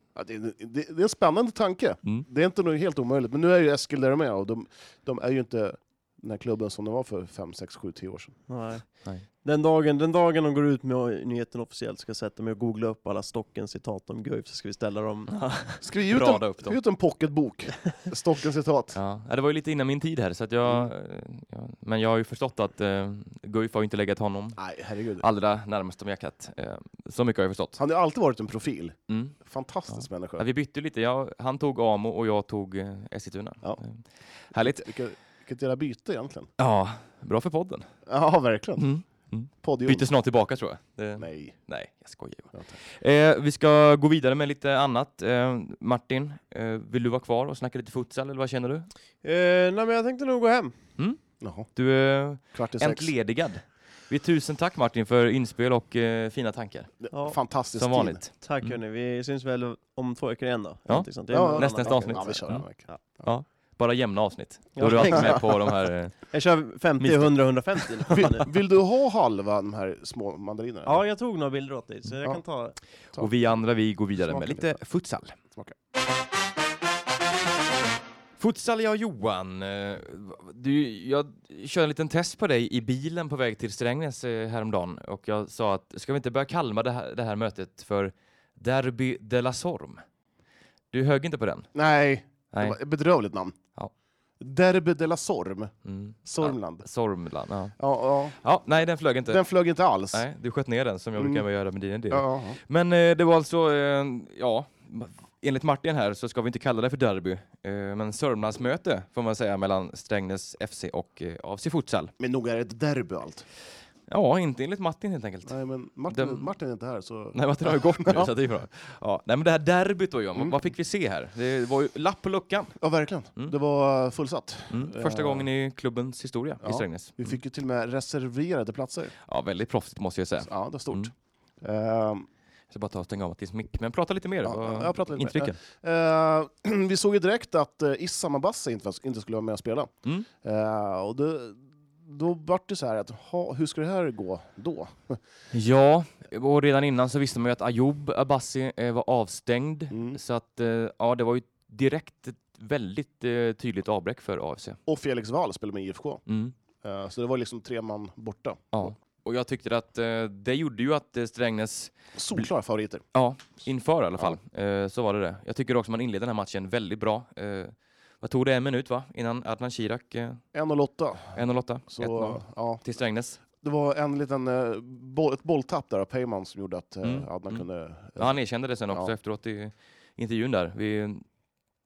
Ja, det, det, det är en spännande tanke. Mm. Det är inte nog helt omöjligt, men nu är ju Eskil där de är och de, de är ju inte den här klubben som de var för 5, 6, 7, 10 år sedan. Nej. Nej. Den, dagen, den dagen de går ut med nyheten officiellt ska jag sätta mig och googla upp alla Stockens citat om Guif så ska vi ställa dem. Skriv ut, Rada en, upp dem. skriv ut en pocketbok, Stockens citat. Ja, ja, det var ju lite innan min tid här, så att jag, eh, ja, men jag har ju förstått att eh, Guif har ju inte legat honom Nej, herregud. allra närmast om hjärtat. Eh, så mycket har jag förstått. Han har ju alltid varit en profil. Mm. Fantastisk människa. Ja, vi bytte lite. Jag, han tog Amo och jag tog eh, Eskilstuna. Ja. Eh, Härligt. Vilket, vilket jävla byte egentligen. Ja, bra för podden. Ja, verkligen. Mm. Podium. Byter snart tillbaka tror jag. Det- Nej. Nej, jag skojar ju. Ja, eh, vi ska gå vidare med lite annat. Eh, Martin, eh, vill du vara kvar och snacka lite futsal eller vad känner du? Eh, nej men jag tänkte nog gå hem. Jaha, Du är kvart i sex. entledigad. Vi tusen tack Martin för inspel och eh, fina tankar. Ja. Fantastisk Som tid. vanligt. Tack Mm. hörni, vi syns väl om två veckor igen då? Ja. Någonting sånt. Det är Ja, någon nästa annan. avsnitt. Mm. Ja, vi kör. Ja. Ja. Bara jämna avsnitt. Då Ja, är du alltid exakt. med på de här... Eh, Jag kör 50, Misstag. 100, 150 nu. Vill, vill du ha halva de här små mandarinerna? Ja, jag tog några bilder åt dig så jag Ja. kan ta och vi andra, vi går vidare Smaka med lite lite. futsal. Smaka. Futsal, ja Johan. eh, Du, jag körde en liten test på dig i bilen på väg till Strängnäs eh, häromdagen och jag sa att ska vi inte börja kalma det här, det här mötet för Derby de la Sorm? Du högg inte på den? Nej, det Nej. var ett bedrövligt namn. Ja. Derby de la Sorm, Mm. Sormland. Ja, Sormland, ja. Ja, ja. Nej, den flög inte. ja. Den flög inte alls. Nej, du sköt ner den som jag Mm. brukar göra med dina idéer. Ja, ja. Men eh, det var alltså, eh, ja, enligt Martin här så ska vi inte kalla det för derby, eh, men Sörmlandsmöte får man säga mellan Strängnäs FC och eh, AFC Futsal. Men nog är det ett derby allt. Ja, inte enligt Martin helt enkelt. Nej, Nej, men Martin, Den- Martin är inte här så... Martin har ju gått nu Ja. så att det är bra. Ja, nej men det här derbyt då Mm. Johan, vad fick vi se här? Det var ju lapp på luckan. Ja, verkligen. Mm. Det var fullsatt. Mm. Första Ja. gången i klubbens historia i Ja. Strängnäs. Vi fick ju till och med reserverade platser. Ja, Mm. väldigt proffsigt måste jag säga. Så, Ja, det var stort. Ehm, Jag ska bara ta och stänga av Mattias mick, men prata lite mer. Ja, vad- jag pratar lite mer. intrycken. Eh, vi såg ju direkt att uh, Issam Abassi inte, inte skulle vara med och spela. Mm. Eh, och det, då vart det så här att, ha, hur ska det här gå då? Ja, och redan innan så visste man ju att Ayoub Abassi eh, var avstängd. Mm. Så att, eh, ja, det var ju direkt ett väldigt eh, tydligt avbräck för AFC. Och Felix Wahl spelade med IFK. Mm. Eh, så det var liksom tre man borta. Ja. Och jag tyckte att eh, det gjorde ju att eh, Strängnäs, Solklara favoriter. ja, inför i alla fall, eh, så var det det. Jag tycker också man inledde den här matchen väldigt bra. Eh, vad tog det, en minut va? Innan Adnan Shirak, eh, 1-8. 1-8, Så 1-0 ja, till Strängnäs. det var en liten, eh, boll, ett bolltapp där av Peyman som gjorde att eh, Mm. Adnan Mm. kunde... eh, Ja, han erkände det sen också Ja. efteråt i intervjun där. Vi,